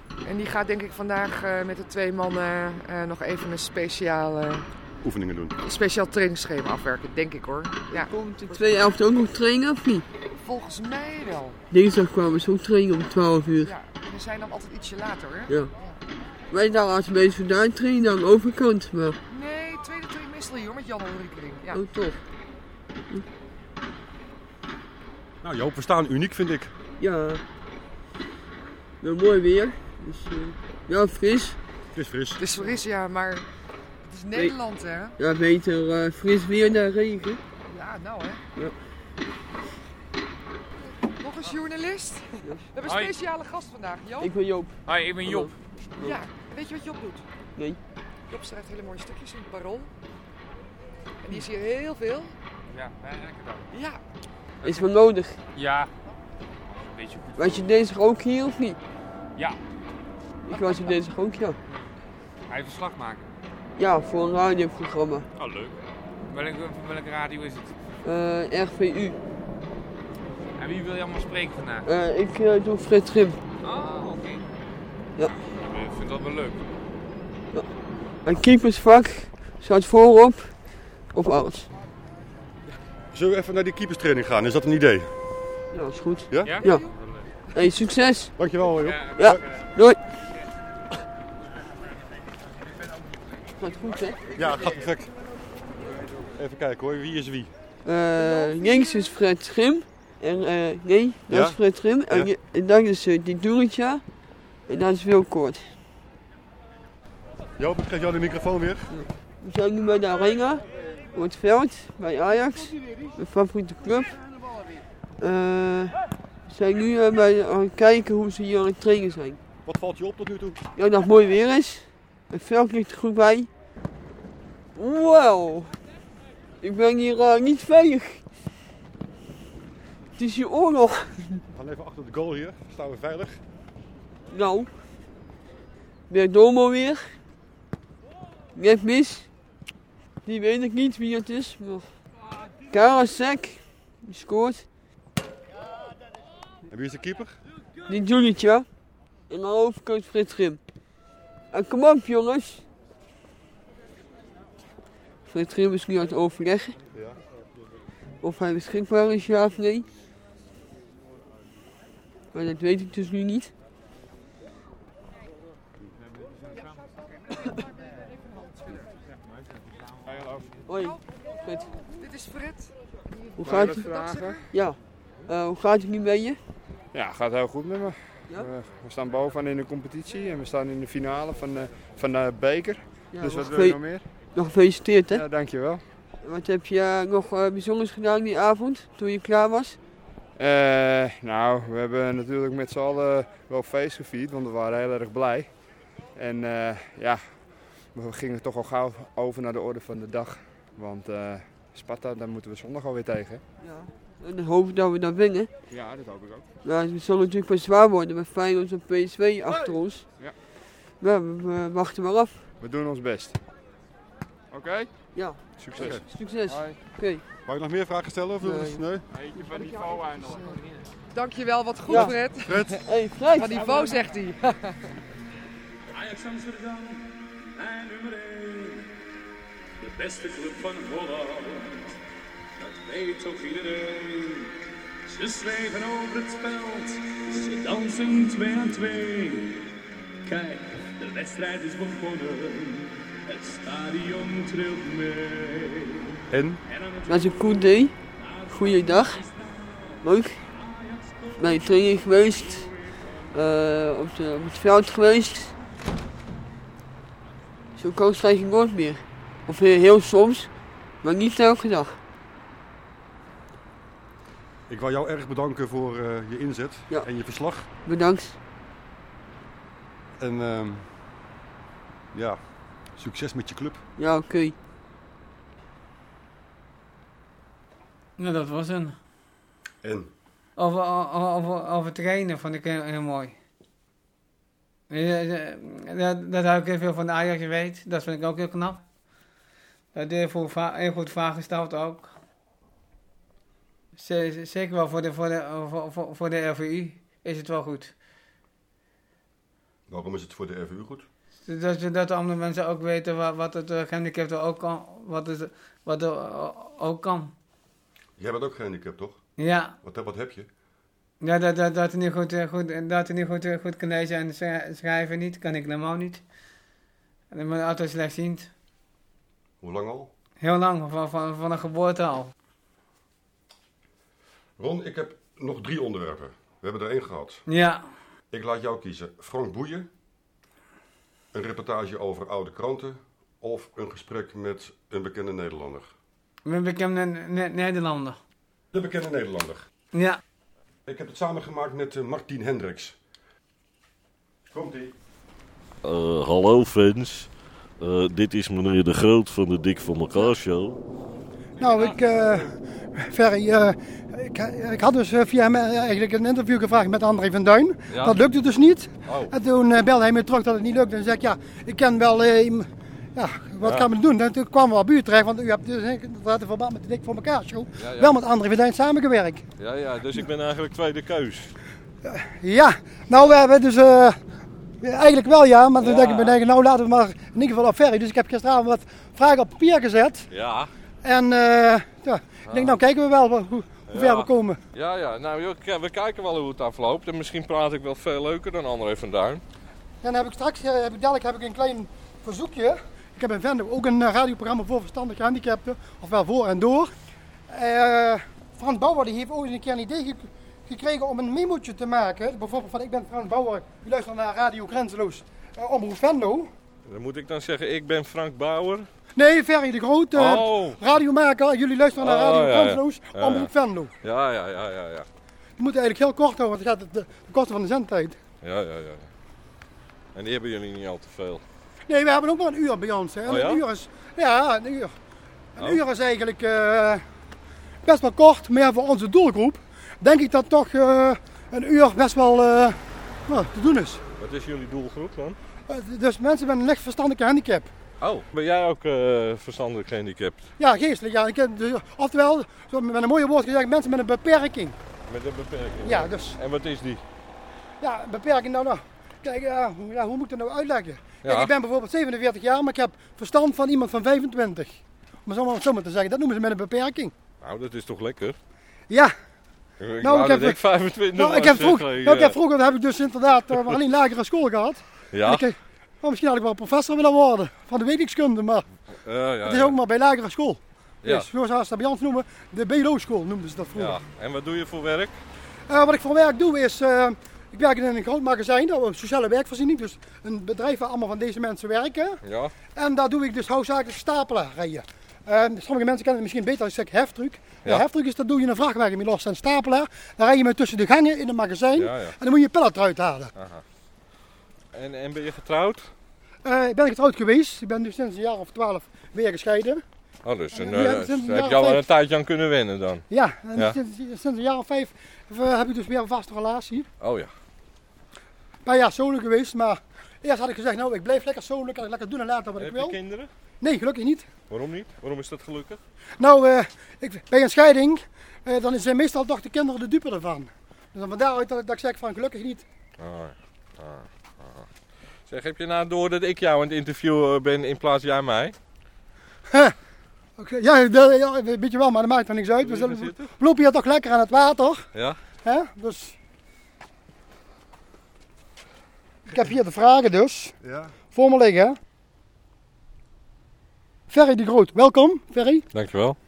En die gaat denk ik vandaag eh, met de twee mannen eh, nog even een speciaal, eh, Oefeningen doen. speciaal trainingsschema afwerken, denk ik hoor. Ja, Komt de twee elfde ook nog trainen of niet? volgens mij wel. Dinsdag kwamen ze ook trainen om 12 uur. Ja, we zijn dan altijd ietsje later hè? Ja. Wij daar als mensen vandaan trainen aan de overkant, maar Nee, tweede trimester hier hoor, met Jan Ulrikering. Ja. ook Oh, toch. Nou Joop, we staan uniek vind ik. Ja. Nou, mooi weer. Dus, eh, ja, fris. Het is fris. Het is fris ja, maar het is Nederland hè? Ja, beter eh, fris weer dan regen. Ja, nou hè. Ja. Nog een journalist. We hebben een Hoi. speciale gast vandaag, Joop. Ik ben Joop. Hoi, ik ben Job. Ja, en weet je wat Joop doet? Nee. Joop schrijft hele mooie stukjes in het Parool. En die is hier heel veel. Ja, lekker dan. Ja, Is wel nodig. Ja. Een beetje goed. Was je dinsdag ook hier of niet? Ja. Ik was er dinsdag ook, ja. Hij verslag maken. Ja, voor een radioprogramma. Oh, leuk. Welke, van welke radio is het? Eh, RVU. En wie wil je allemaal spreken vandaag? Eh, ik eh, doe Fred Grim. Oh, oké. Ja. Ik vind dat wel leuk. Een keepersvak staat voorop op alles. Zullen we even naar die keeperstraining gaan? Is dat een idee? Nou, Ja, is goed. Ja? Ja. Hey, succes! Dankjewel Joop. Ja, Ja, doei! Gaat goed, hè? Ja, gaat perfect. Even kijken hoor, wie is wie? Eh, links is Fred Grim. En, eh, nee, dat Ja? is Fred Grim. En, Ja. je- en dan is eh, die Doeritja. En dat is Wilkoort. Joop, ik geef jou de microfoon weer. We zijn nu bij de Arena. Op het veld, bij Ajax. Mijn favoriete club. Eh, we zijn nu eh, bij, aan het kijken hoe ze hier aan het trainen zijn. Wat valt je op tot nu toe? Ja, dat het mooi weer is. Het veld ligt er goed bij. Wow! Ik ben hier eh, niet veilig. Het is hier oorlog. We gaan even achter de goal hier. Staan we veilig. Nou. Weer Domo weer. Net mis. Die weet ik niet wie het is. Maar... Karasek. Die scoort. En wie is de keeper? Die Julitje. En dan overkant Frits Grim. En kom op jongens. Frits Grim is nu aan het overleggen. Ja. Of hij beschikbaar is, ja of nee. Maar dat weet ik dus nu niet. Hoi, Fred. dit is Fred. Hoe gaat het? Ja. Eh, hoe gaat het nu met je? Ja, gaat heel goed met me. Ja? We, we staan bovenaan in de competitie en we staan in de finale van de, van de beker. Ja, dus nog, wat wil je gefe- nog meer? nog gefeliciteerd, hè? Ja, dankjewel. Wat heb je eh, nog eh, bijzonders gedaan die avond, toen je klaar was? Eh, nou, we hebben natuurlijk met z'n allen wel feest gevierd, want we waren heel erg blij. En eh, ja, we gingen toch al gauw over naar de orde van de dag. Want eh, Sparta, daar moeten we zondag alweer tegen. Ja. En dan hoop ik dat we dat winnen. Ja, dat hoop ik ook. Ja, het zal natuurlijk wel zwaar worden met Feyenoord en PSV achter ons. Ja. Maar we, we wachten maar af. We doen ons best. Oké? Ja. Succes. Succes. Oké. Hoi. Mag ik nog meer vragen stellen? Of Nee. nee? je van die vouw aan. Dankjewel, wat goed Ja. Fred. Hey, Fred. Van niveau zegt hij. Ajax Amsterdam en nummer 1. De beste club van Holland, dat weet ook iedereen. Ze zweven over het veld, ze dansen twee aan twee. Kijk, de wedstrijd is begonnen, het stadion trilt mee. En? En aan het Dat is een goed day. Goeiedag. leuk. Bij de training geweest. eh, op, de, op het veld geweest. Zo koos hij geen woord meer. Of heel, heel soms, maar niet elke dag. Ik wil jou erg bedanken voor eh, je inzet en je verslag. Bedankt. En ehm, ja, succes met je club. Ja, oké. Nou, dat was een. En? Over, over, over trainen vond ik heel, heel mooi. Eh, eh, Dat, dat hou ik heel veel van de Ajax weet. Dat vind ik ook heel knap. Dat deed voor va- heel goed voorgesteld ook. Z- z- Zeker wel voor de, voor de, voor, voor, voor de RVI is het wel goed. Waarom is het voor de RVU goed? Dat, dat de andere mensen ook weten wat, wat het eh, gehandicapte ook kan. Wat het, wat er eh, ook kan. Jij bent ook gehandicapt, toch? Ja. Wat, heb- wat heb je? Ja, dat, dat, dat hij niet goed, eh, goed, dat hij niet goed, eh, goed kan lezen en schrij- schrijven niet, kan ik normaal niet. En ik ben altijd slechtziend. Hoe lang al? Heel lang, van, van, van een geboorte al. Ron, ik heb nog drie onderwerpen. We hebben er één gehad. Ja. Ik laat jou kiezen. Frank Boeien, een reportage over oude kranten of een gesprek met een bekende Nederlander. Mijn bekende Ne- Nederlander. De bekende Nederlander. Ja. Ik heb het samengemaakt met eh, Martin Hendricks. Komt-ie. Eh, hallo fans. Eh, dit is meneer De Groot van de Dik van elkaar show. Nou, ik, eh, Ferry, eh, ik, ik had dus eh, via hem eh, eigenlijk een interview gevraagd met André van Duin. Ja. Dat lukte dus niet. Oh. En toen eh, belde hij me terug dat het niet lukte. En zei ik, ja, ik ken wel... eh, im- ja, wat Ja. kan men doen? En toen kwam wel buurt terecht, want u hebt dus eh, inderdaad in verband met de Dik voor elkaar show Ja, ja. wel met André van Duin samengewerkt. Ja, ja, dus ik ben eigenlijk tweede keus. Ja, nou we hebben dus eh, eigenlijk wel ja, maar toen denk ik bij eigen, nou laten we maar in ieder geval op ferry. Dus ik heb gisteravond wat vragen op papier gezet. Ja. En eh, ja, ik denk nou kijken we wel hoe, hoe ver Ja. we komen. Ja, ja. Nou, joh, k- we kijken wel hoe het afloopt. En misschien praat ik wel veel leuker dan André van Duin. Dan heb ik straks, eh, heb ik, dadelijk heb ik een klein verzoekje. Ik heb in Venlo ook een eh, radioprogramma voor verstandige gehandicapten, ofwel voor en door. Eh, Frans Bauer die heeft ooit een keer een idee ge- gekregen om een memootje te maken. Bijvoorbeeld van ik ben Frans Bauer, u luistert naar Radio Grenzeloos, eh, Omroep Venlo. Dan moet ik dan zeggen, ik ben Frank Bauer. Nee, Ferry de Groot, eh, Oh. radiomaker. Jullie luisteren naar Oh, Radio ja, ja. Kansloos, Ja, ja. Omroep Venlo. Ja, ja, ja, ja, ja. Je moet eigenlijk heel kort houden, want het gaat het, eh, de kosten van de zendtijd. Ja, ja, ja. En die hebben jullie niet al te veel. Nee, we hebben ook maar een uur bij ons. Hè. En Oh, ja? Een uur is, ja, een uur. Een Oh. uur is eigenlijk eh, best wel kort, maar ja, voor onze doelgroep denk ik dat toch eh, een uur best wel eh, nou, te doen is. Wat is jullie doelgroep dan? Eh, dus mensen met een licht verstandelijke handicap. Oh, ben jij ook eh, verstandelijk gehandicapt? Ja, geestelijk. Ja. Ik heb dus- Oftewel, zo met een mooie woord gezegd, mensen met een beperking. Met een beperking? Ja, dus. En wat is die? Ja, beperking nou nou. Kijk, ja, hoe, ja, hoe moet ik dat nou uitleggen? Ja. Kijk, ik ben bijvoorbeeld 47 jaar, maar ik heb verstand van iemand van 25. Om het zo maar, zo maar te zeggen, dat noemen ze met een beperking. Nou, dat is toch lekker? Ja. Ik wou dat ik 25 nou, ik was, heb zeg, vroeg, hey, nou, ik heb eh. vroeger heb ik dus inderdaad eh, maar alleen lagere school gehad. Ja. En Ik, eh, nou, misschien had ik wel professor willen worden van de wetenschapskunde, maar Ja, ja, het is ja. ook maar bij lagere school. Ja. Dus, zoals ze dat bij ons noemen, de BLO-school noemden ze dat vroeger. Ja. En wat doe je voor werk? Eh, wat ik voor werk doe is, eh, ik werk in een groot magazijn, dat een sociale werkvoorziening, dus een bedrijf waar allemaal van deze mensen werken. Ja. En daar doe ik dus hoofdzakelijk stapelen rijden. Eh, sommige mensen kennen het misschien beter als ik zeg heftruck. Ja. Ja. Heftruck is, dat doe je een vrachtwagen mee los en stapelen. Dan rij je met tussen de gangen in een magazijn Ja, ja. en dan moet je een pallet eruit halen. Aha. En, en ben je getrouwd? Eh, ik ben getrouwd geweest, ik ben nu sinds een jaar of twaalf weer gescheiden. Oh, dus een, Ja, eh, dat is daar een jaar heb je al of wel een vijf. tijdje aan kunnen wennen dan? Ja, en Sinds, sinds een jaar of vijf eh, heb ik dus weer een vaste relatie. Oh ja. Een paar jaar solo Nou geweest, maar eerst had ik gezegd, nou ik blijf lekker solo, kan ik lekker doen en laten wat ik Heb je wil. kinderen? Nee, gelukkig niet. Waarom niet? Waarom is dat gelukkig? Nou, eh, ik, bij een scheiding, eh, dan zijn meestal toch de kinderen de dupe ervan. Dus dan van daaruit dat, ik- dat ik zeg van gelukkig niet. Ah, ah, ah. Zeg, heb je nou door dat ik jou aan het interviewen ben in plaats jij mij? Oké, ja, wel- ja, weet je wel, maar dat maakt er niks uit. We, Wil je zullen- gaan we lopen hier toch lekker aan het water. Ja? Hè? Dus... Ik heb hier de vragen dus. Ja. Voor me liggen. Ferry de Groot, welkom Ferry. Dankjewel. Eh,